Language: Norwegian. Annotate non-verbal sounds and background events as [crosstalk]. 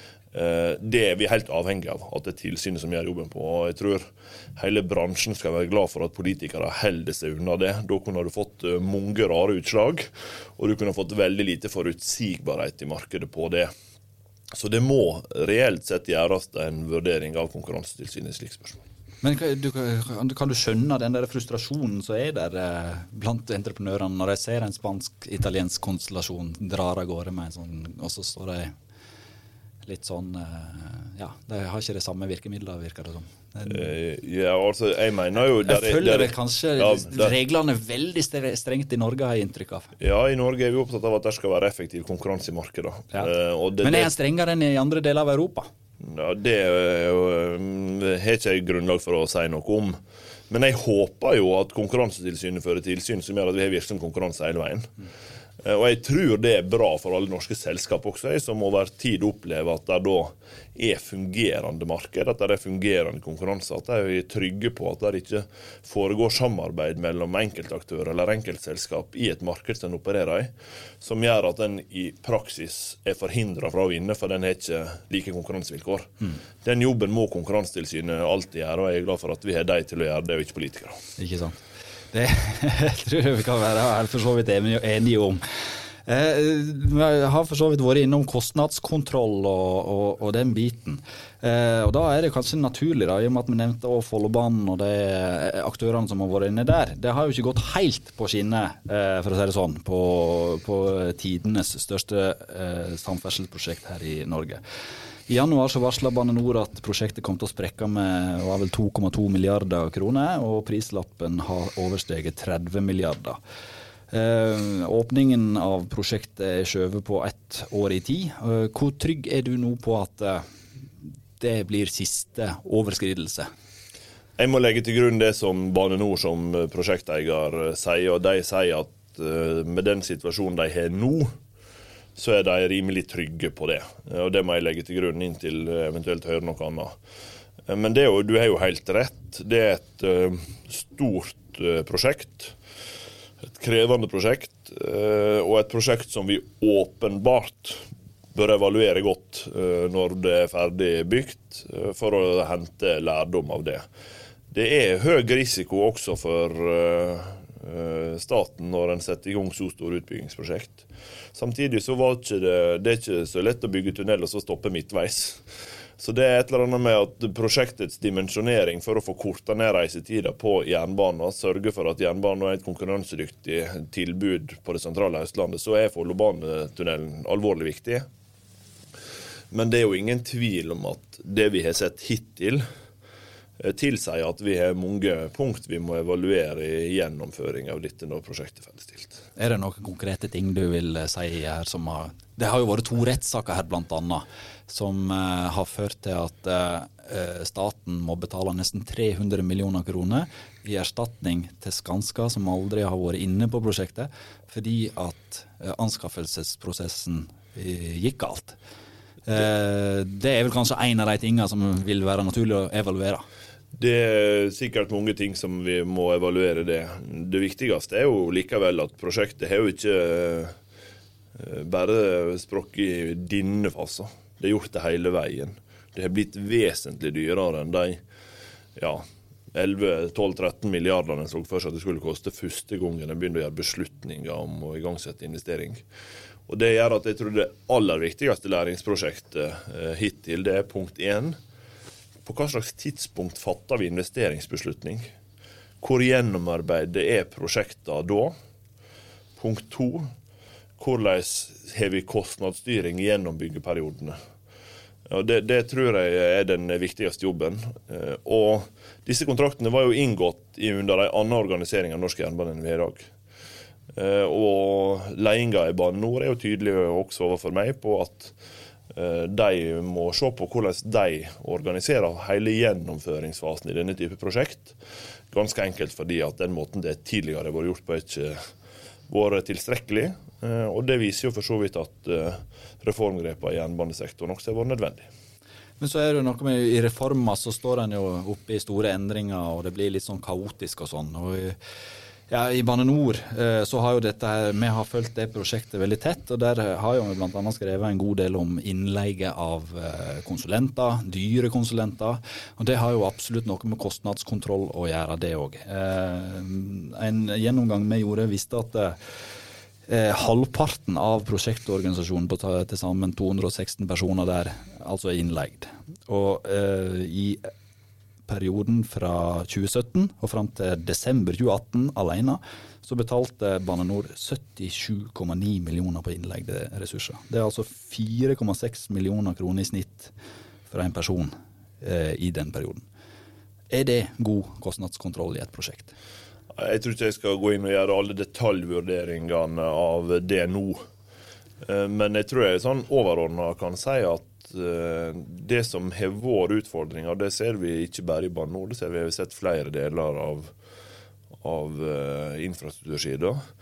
Eh, det er vi helt avhengig av, at det er tilsynet som gjør jobben på. og Jeg tror hele bransjen skal være glad for at politikere holder seg unna det. Da kunne du fått eh, mange rare utslag, og du kunne fått veldig lite forutsigbarhet i markedet på det. Så det må reelt sett gjøres en vurdering av Konkurransetilsynet i slike spørsmål. Men du, kan du skjønne den der frustrasjonen som er der eh, blant entreprenørene, når de ser en spansk-italiensk konstellasjon drar av gårde med en sånn, og så står de litt sånn eh, Ja, de har ikke det samme virkemidlet, virker det som. Uh, ja, altså, jeg mener jo der, Jeg følger der, kanskje ja, der, reglene veldig strengt i Norge, har jeg inntrykk av. Ja, i Norge er vi opptatt av at det skal være effektiv konkurranse i markedet. Ja. Uh, Men er den strengere enn i andre deler av Europa? Ja, Det har ikke jeg grunnlag for å si noe om. Men jeg håper jo at Konkurransetilsynet fører tilsyn som gjør at vi har virksom konkurranse hele veien. Mm. Eh, og jeg tror det er bra for alle norske selskap også, som over tid opplever at det da er fungerende marked, at det er fungerende konkurranse. At de er trygge på at det ikke foregår samarbeid mellom enkeltaktører eller enkeltselskap i et marked som en opererer i, som gjør at en i praksis er forhindra fra å vinne, for den har ikke like konkurransevilkår. Mm. Den jobben må Konkurransetilsynet alltid gjøre, og jeg er glad for at vi har de til å gjøre det, og ikke politikere. Ikke sant. Det [laughs] tror jeg vi kan være for så vidt enige om. Eh, vi har for så vidt vært innom kostnadskontroll og, og, og den biten. Eh, og Da er det kanskje naturlig, da, i og med at vi nevnte Follobanen og de aktørene som har vært inne der. Det har jo ikke gått helt på skinner, eh, for å si det sånn, på, på tidenes største eh, samferdselsprosjekt her i Norge. I januar så varsla Bane Nor at prosjektet kom til å sprekke med 2,2 milliarder kroner, og prislappen har oversteget 30 milliarder. Eh, åpningen av prosjektet er skjøvet på ett år i tid. Eh, hvor trygg er du nå på at eh, det blir siste overskridelse? Jeg må legge til grunn det som Bane Nor som prosjekteier sier, og de sier at eh, med den situasjonen de har nå, så er de rimelig trygge på det. Og Det må jeg legge til grunn inntil eventuelt hører noe annet. Men jo, du har jo helt rett. Det er et uh, stort uh, prosjekt. Et krevende prosjekt. Uh, og et prosjekt som vi åpenbart bør evaluere godt når det er ferdig bygd, for å hente lærdom av det. Det er høy risiko også for staten når en setter i gang så store utbyggingsprosjekt. Samtidig så var ikke det, det er ikke så lett å bygge tunnel og så stoppe midtveis. Så det er et eller annet med at prosjektets dimensjonering for å få korta ned reisetida på jernbanen, sørge for at jernbanen er et konkurransedyktig tilbud på det sentrale Østlandet, så er Follobanetunnelen alvorlig viktig. Men det er jo ingen tvil om at det vi har sett hittil, Eh, tilsier at vi har mange punkt vi må evaluere i gjennomføring av dette når prosjektet er ferdigstilt. Er det noen konkrete ting du vil eh, si her som har Det har jo vært to rettssaker her bl.a. som uh, har ført til at staten må betale nesten 300 millioner kroner i erstatning til Skanska, som aldri har vært inne på prosjektet, fordi at anskaffelsesprosessen gikk galt. Det er vel kanskje en av de tingene som vil være naturlig å evaluere. Det er sikkert mange ting som vi må evaluere det. Det viktigste er jo likevel at prosjektet har jo ikke eh, bare sprukket i denne fasen. Det er gjort det hele veien. Det har blitt vesentlig dyrere enn de ja, 11-12-13 milliarder som seg at det skulle koste første gangen en begynner å gjøre beslutninger om å igangsette investering. Og Det gjør at jeg tror det aller viktigste læringsprosjektet eh, hittil, det er punkt én. På hva slags tidspunkt fatter vi investeringsbeslutning? Hvor gjennomarbeidet er prosjektene da? Punkt to. Hvordan har vi kostnadsstyring gjennom byggeperiodene? Det, det, tror jeg er den viktigste jobben. Eh, og disse kontraktene var jo inngått under en annen organisering av norsk jernbane enn vi har i dag. Eh, og ledelsen i Bane NOR er jo tydelig også overfor meg på at de må se på hvordan de organiserer hele gjennomføringsfasen i denne type prosjekt. Ganske enkelt fordi at den måten det tidligere har vært gjort på, ikke vært tilstrekkelig. Eh, og det viser jo for så vidt at reformgrepene i jernbanesektoren også har vært nødvendig. Men så er det noe med i reformer så står en jo oppe i store endringer, og det blir litt sånn kaotisk og sånn. og ja, I Bane NOR eh, har jo dette vi har fulgt det prosjektet veldig tett. og Der har jo vi bl.a. skrevet en god del om innleie av eh, konsulenter, dyre konsulenter. og Det har jo absolutt noe med kostnadskontroll å gjøre, det òg. Eh, en gjennomgang vi gjorde, viste at halvparten av prosjektorganisasjonen på til sammen 216 personer der, altså er innleid. Og i perioden fra 2017 og fram til desember 2018 alene, så betalte Bane NOR 77,9 millioner på innleide ressurser. Det er altså 4,6 millioner kroner i snitt for en person eh, i den perioden. Er det god kostnadskontroll i et prosjekt? Jeg tror ikke jeg skal gå inn og gjøre alle detaljvurderingene av det nå. Eh, men jeg tror jeg sånn overordna kan si at det som har vært utfordringa, det ser vi ikke bare i Bane NOR, det ser vi vi har sett flere deler av, av uh, infrastruktursida.